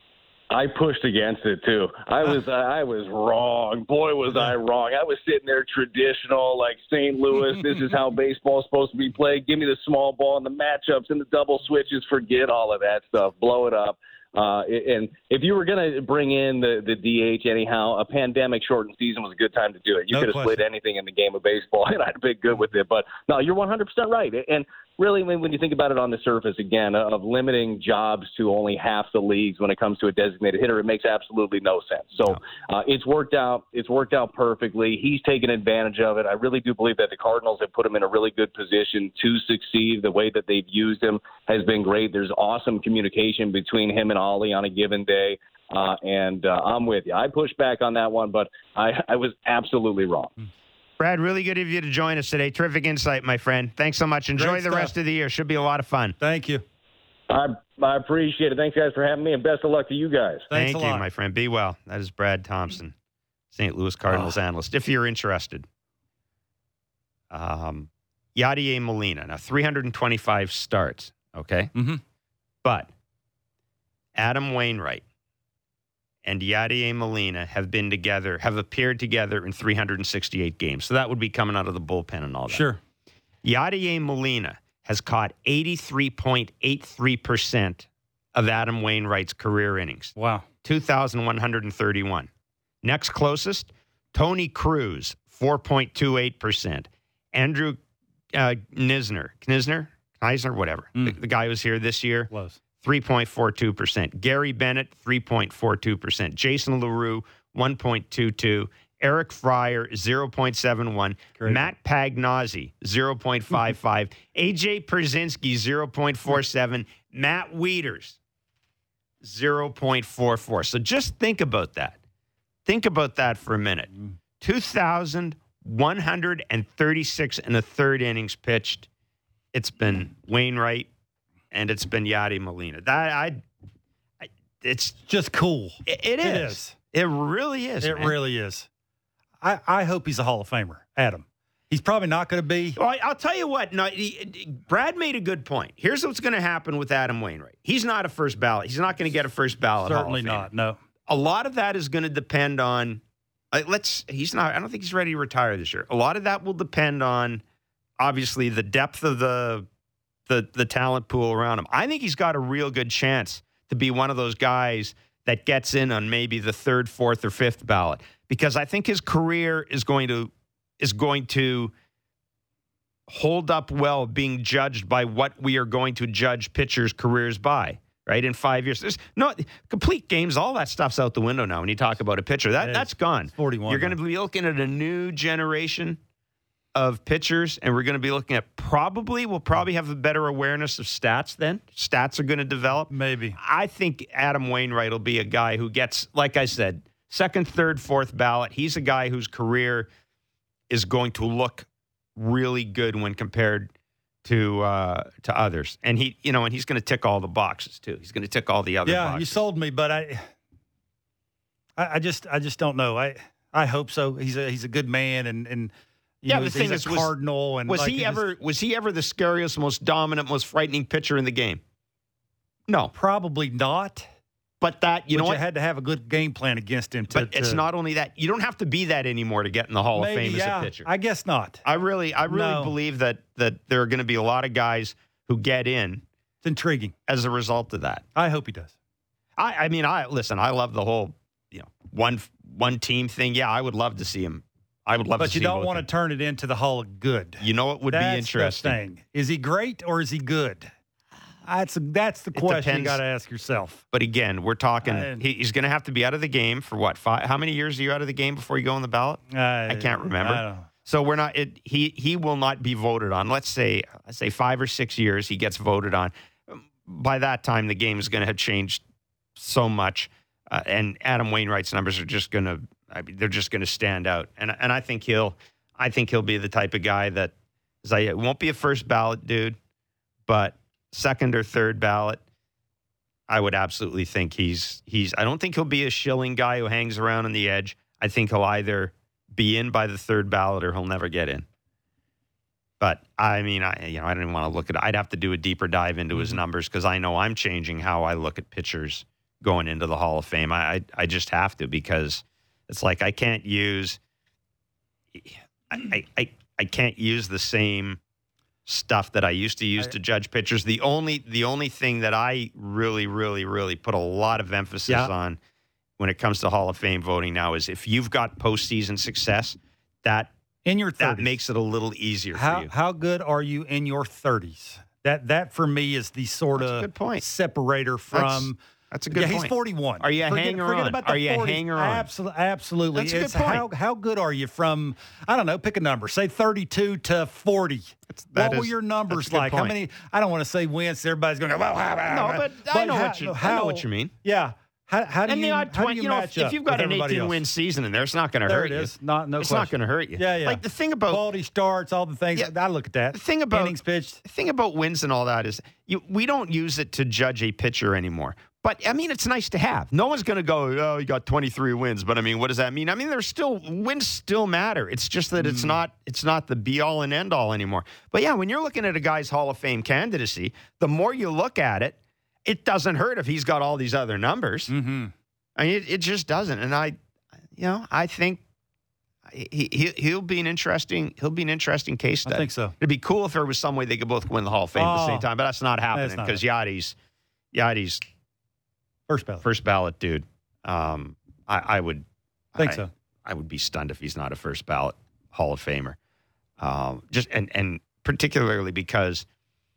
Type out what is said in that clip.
I pushed against it too. I was I was wrong. Boy, was I wrong. I was sitting there traditional, like St. Louis. This is how baseball's supposed to be played. Give me the small ball and the matchups and the double switches. Forget all of that stuff. Blow it up. Uh, and if you were going to bring in the, the DH anyhow, a pandemic shortened season was a good time to do it. You No could have question. anything in the game of baseball, and I'd have been good with it. But no, you're 100% right. And really, when, when you think about it on the surface, again, of limiting jobs to only half the leagues when it comes to a designated hitter, it makes absolutely no sense. So uh, it's worked out. It's worked out perfectly. He's taken advantage of it. I really do believe that the Cardinals have put him in a really good position to succeed. The way that they've used him has been great. There's awesome communication between him and Ollie on a given day. Uh, and uh, I'm with you. I pushed back on that one, but I, I was absolutely wrong. Brad, really good of you to join us today. Terrific insight, my friend. Thanks so much. Enjoy Great the stuff. rest of the year. Should be a lot of fun. Thank you. I, I appreciate it. Thanks, guys, for having me, and best of luck to you guys. Thanks Thank a you, lot. my friend. Be well. That is Brad Thompson, St. Louis Cardinals Oh. analyst. If you're interested, um, Yadier Molina. Now, 325 starts. Okay, Mm-hmm. but Adam Wainwright and Yadier Molina have been together, have appeared together in 368 games. So that would be coming out of the bullpen and all that. Sure. Yadier Molina has caught 83.83% of Adam Wainwright's career innings. Wow. 2,131. Next closest, Tony Cruz, 4.28%. Andrew uh, Knizner, Knizner, Knizner, whatever. Mm. The, the guy was here this year, Close. 3.42%. Gary Bennett, 3.42%. Jason LaRue, 1.22. Eric Fryer, 0.71. Crazy. Matt Pagnozzi, 0.55. AJ Pierzynski, 0.47. Matt Wieters, 0.44. So just think about that. Think about that for a minute. Mm-hmm. 2,136 and a third innings pitched. It's been Wainwright and it's been Yadi Molina. That I, I it's Just cool. it, it It is. is. It really is. It man. really is. I, I hope he's a Hall of Famer, Adam. He's probably not going to be. Well, I- I'll tell you what. No, he- Brad made a good point. Here's what's going to happen with Adam Wainwright. He's not a first ballot. He's not going to get a first ballot. Certainly not. No. A lot of that is going to depend on. uh, let's. He's not. I don't think he's ready to retire this year. A lot of that will depend on, obviously, the depth of the, the the talent pool around him. I think he's got a real good chance to be one of those guys that gets in on maybe the third, fourth, or fifth ballot because I think his career is going to is going to hold up well being judged by what we are going to judge pitchers' careers by. Right in five years, there's no complete games. All that stuff's out the window now. When you talk about a pitcher, that that's gone. Forty one. You're going to be looking at a new generation of pitchers, and we're going to be looking at probably we'll probably have a better awareness of stats. Then stats are going to develop. maybe. I think Adam Wainwright will be a guy who gets, like I said, second, third, fourth ballot. He's a guy whose career is going to look really good when compared to uh, to others, and he, you know, and he's going to tick all the boxes too. He's going to tick all the other. Yeah, boxes. you sold me, but I, I, I just, I just don't know. I, I hope so. He's a, he's a good man, and and you Yeah, know, the thing is, a was- cardinal. And Was like, he just- ever was he ever the scariest, most dominant, most frightening pitcher in the game? No, Probably not. but that you know you had to have a good game plan against him. To, but it's to- not only that. You don't have to be that anymore to get in the Hall Maybe, of Fame yeah, as a pitcher. I guess not. I really, I really No. believe that that there are going to be a lot of guys who get in It's intriguing. as a result of that. I hope he does. I, I mean, I listen. I love the whole, you know, one one team thing. Yeah, I would love to see him. I would love to, But you don't want to turn it into the Hall of Good. You know what would that's be interesting? Thing. Is he great or is he good? That's that's the question you got to ask yourself. But again, we're talking. I- he, he's going to have to be out of the game for what? Five? How many years are you out of the game before you go on the ballot? I, can't remember. I. So we're not. It, he he will not be voted on. Let's say let's say five or six years he gets voted on. By that time, the game is going to have changed so much, uh, and Adam Wainwright's numbers are just going to. I mean, they're just going to stand out. And and I think he'll. I think he'll be the type of guy that. Is I won't be a first ballot dude, but second or third ballot. I would absolutely think he's he's. I don't think he'll be a Schilling guy who hangs around on the edge. I think he'll either be in by the third ballot or he'll never get in. But I mean, I you know I didn't even want to look at. I'd have to do a deeper dive into his Mhm. numbers because I know I'm changing how I look at pitchers going into the Hall of Fame. I I, I just have to because it's like I can't use. I, I, I, can't use the same stuff that I used to use I- to judge pitchers. The only the only thing that I really really really put a lot of emphasis Yeah. on when it comes to Hall of Fame voting now is if you've got postseason success, that In your 30s. that makes it a little easier for how you. how good are you in your 30s? That that for me is the sort That's of good point. separator from. That's a good yeah, point. he's 41. Are you a forget, hanger forget on? About the Are you a hanger on? Absolutely, absolutely. That's a good point. how how good are you from? I don't know. Pick a number. Say 32 to 40. that what were your numbers like? How many? I don't want to say wins. Everybody's going to go. Well, No, but I know how, what you I how- know what you mean. Yeah. How, how do And you, the odd how do twenty, you, you know, if, if you've got an 18 else? win season in there, it's not going to hurt it you. is. Not no it's question. not going to hurt you. Yeah, yeah. Like the thing about quality starts, all the things. Yeah. I look at that. the thing about innings pitched. the thing about wins and all that is you, we don't use it to judge a pitcher anymore. But I mean, it's nice to have. No one's going to go, oh, you got 23 wins. But I mean, what does that mean? I mean, there's still wins still matter. It's just that it's not it's not the be all and end all anymore. But yeah, when you're looking at a guy's Hall of Fame candidacy, the more you look at it, it doesn't hurt if he's got all these other numbers. Mm-hmm. I mean, it, it just doesn't. And I, you know, I think he, he he'll be an interesting he'll be an interesting case study. I think so. It'd be cool if there was some way they could both win the Hall of Fame at the Oh. same time, but that's not happening because Yadi's Yadi's First ballot. first ballot dude. Um, I, I would I think I, so. I would be stunned if he's not a first ballot Hall of Famer. Um, just and and particularly because